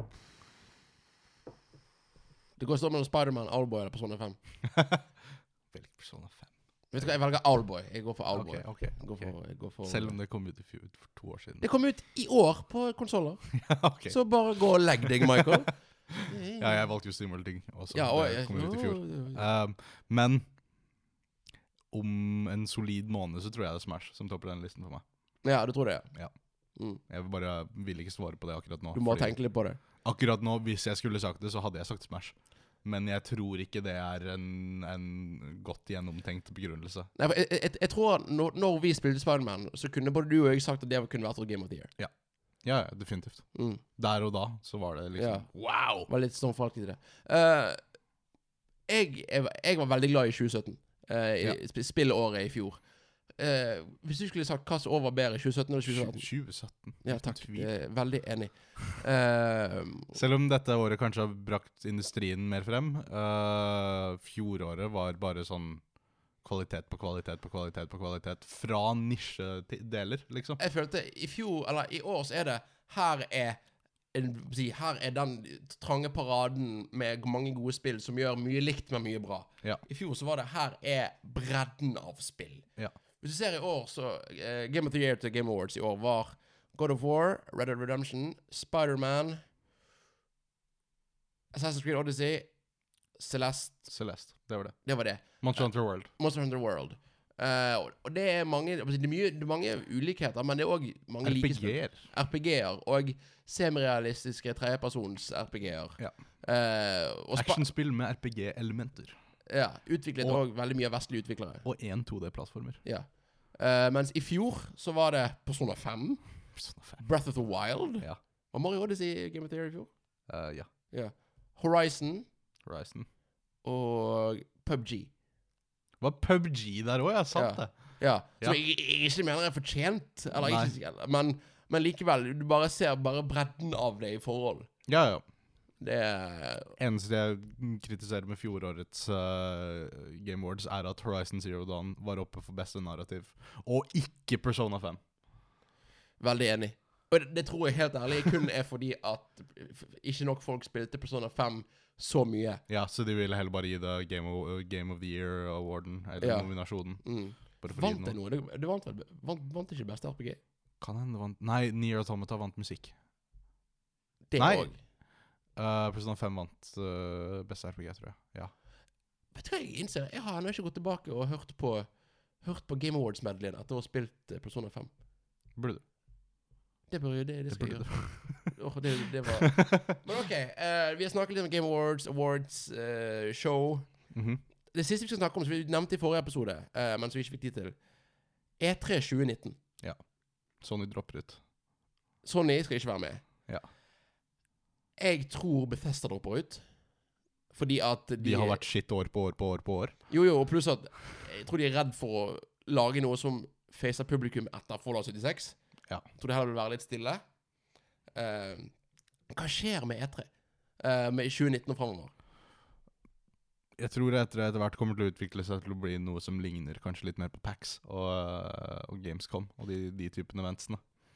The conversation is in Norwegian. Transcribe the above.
Det går sånn mellom Spiderman, Owlboy eller Persona 5. Velg Persona 5. Vet du hva, Jeg velger Owlboy. Jeg går for Owlboy. Ok, ok, Jeg går ok. for, jeg går for, Selv om det kom ut i fjor, for to år siden. Det kom ut i år på konsoller, Ok. så bare gå og legg deg, Michael. Ja, jeg valgte jo Steamworld Dig også. Ja, og, det kom ut i fjor. Åh, Um, men Ehm, om en solid måned så tror jeg det er Smash som topper den listen for meg. Ja, du tror det? Ja. Mm. Jeg bare vil ikke svare på det akkurat nå. Du må fordi tenke litt på det. Akkurat nå, hvis jeg skulle sagt det, så hadde jeg sagt Smash. Men jeg tror ikke det er en, en godt gjennomtenkt begrunnelse. Nei, for jeg, jeg, jeg tror når, når vi spilte Spiderman, så kunne både du og jeg sagt at det kunne vært vårt Game of the Year. Ja, ja, definitivt. Mm. Der og da så var det liksom Ja. Wow! Var litt sånn folk i det. Eh, jeg, jeg, var- jeg var veldig glad i 2017. eh, i, Ja. sp- Spillåret i fjor. Eh, hvis du skulle sagt hva som var bedre, 2017 eller 2018 2017. Ja, takk. tvil. Eh, veldig enig. Eh, Selv om dette året kanskje har brakt industrien mer frem, øh, fjoråret var bare sånn kvalitet på kvalitet på kvalitet på kvalitet fra nisjedeler, liksom. jeg følte i fjor, eller i år, så er det Her er en, hva skal jeg si, her er den trange paraden med mange gode spill som gjør mye likt, men mye bra. Ja. I fjor så var det Her er bredden av spill. Ja. Hvis du ser i år, så eh, Game of the Year til Game Awards i år var God of War, Red Dead Redemption, Spiderman Assassin's Creed Odyssey, Celeste Celeste, det var det. Det var det. Monster Hunter World. Monster Hunter World. Eh, og- og det er mange Det er, mye, det er mange ulikheter, men det er òg mange like spill. RPG-er. RPG-er og semirealistiske tredjepersons RPG-er. Ja. Eh, og spa- Actionspill med RPG-elementer. ja, utviklet Og- òg veldig mye av vestlige utviklere. Og én 2D-plattformer. Ja. Eh, mens i fjor så var det Persona 5, Sånn fan. Breath of the Wild Ja. Var Mario Odyssey i Game of the Year i fjor? Eh, ja. Horizon Horizon. og PubG. Var PubG der òg, ja. Sant Ja. det. Ja. Som Ja. jeg, jeg ikke mener er fortjent, eller Nei. ikke, men, men likevel. Du bare ser bare bredden av det i forhold. Ja, ja. Det er Eneste jeg kritiserer med fjorårets eh, Game Awards, er at Horizon Zero Dawn var oppe for beste narrativ, og ikke Persona 5. Veldig enig. Og det, det tror jeg helt ærlig kun er fordi at ikke nok folk spilte Persona 5 så mye. Ja, så de ville heller bare gi det Game of, Game of the Year-awarden, eller Ja. nominasjonen. Mm. Bare for å gi Vant det jeg noe. noe? Du, du vant, vel- vant, vant ikke beste RPG? Kan hende det vant Nei, Nier Automata vant musikk. Det Nei. òg. Eh, Persona 5 vant eh, beste RPG, tror jeg. Ja. Vet du hva jeg innser? Jeg har ennå ikke gått tilbake og hørt på, hørt på Game Awards-medleyen etter å ha spilt eh, Persona 5. Burde du. Det bør jo det, det Det skal jeg burde gjøre. du. Åh, det, det var Men OK, eh, vi har snakket litt om Game Awards, awards, eh, show. Mhm. Det siste vi skal snakke om, som vi nevnte i forrige episode, eh, men som vi ikke fikk tid til, E E3 2019. Sony dropper ut. Sony skal ikke være med. Ja. Jeg tror Bethesda dropper ut. Fordi at de, De har vært skitt år på år på år på år. Jo, jo, og pluss at jeg tror de er redd for å lage noe som facer publikum etter Fallout 76. Ja. Jeg tror det heller vil være litt stille. Eh, hva skjer med E3 eh, med i 2019 og framover? Jeg tror etter etter hvert kommer til å utvikle seg til å bli noe som ligner kanskje litt mer på Pax og, eh, og Gamescom og de, de typene eventsene.